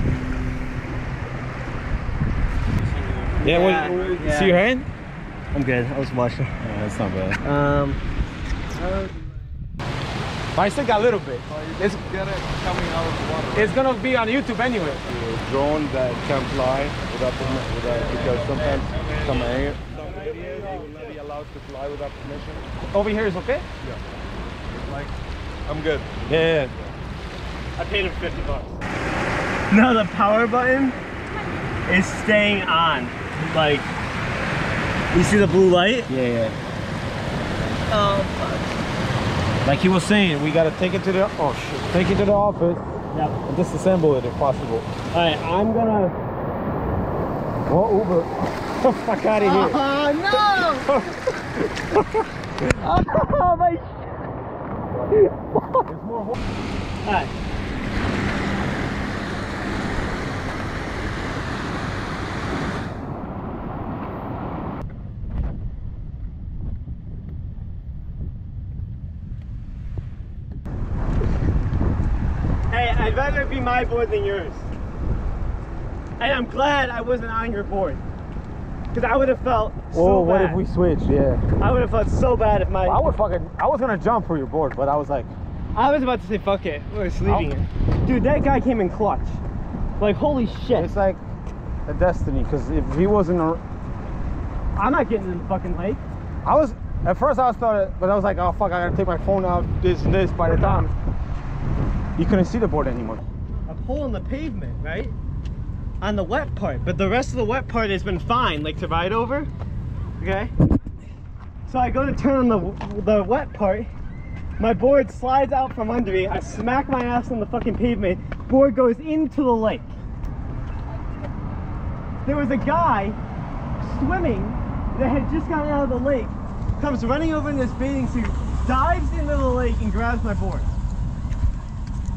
Yeah, Yeah, wait, yeah. see your hand? I'm good. I was watching. Yeah, that's not bad. Um, But I still got a little bit. Oh, it's, Get it coming out of the water. it's gonna be on YouTube anyway. A drone that can fly without, permi- without because sometimes some air, some areas you will not be allowed to fly without permission. Over here is okay? Like, I'm good. Yeah. I paid him 50 bucks. No, the power button is staying on. Like, you see the blue light? Yeah, yeah. Like he was saying, we gotta take it to the oh shit, take it to the office Yep. and disassemble it if possible. Alright, I'm gonna. Well, Uber, fuck out of here. Oh no! oh my. There's more. I'd rather it be my board than yours. And I'm glad I wasn't on your board. Because I would have felt so Oh, what bad. if we switch? Yeah. I would have felt so bad if my. I would fucking. I was gonna jump for your board, but I was like, I was about to say fuck it. We're just leaving it. Dude, that guy came in clutch. Like holy shit. it's like a destiny. Because if he wasn't, a, I'm not getting in the fucking lake. I was at first I was thought, it, but I was like, oh fuck, I gotta take my phone out. This and this. By the time you couldn't see the board anymore. A hole in the pavement, right? On the wet part, but the rest of the wet part has been fine, like to ride over. Okay. So I go to turn on the the wet part. My board slides out from under me. I smack my ass on the fucking pavement. Board goes into the lake. There was a guy swimming that had just gotten out of the lake, comes running over in this bathing suit, dives into the lake and grabs my board.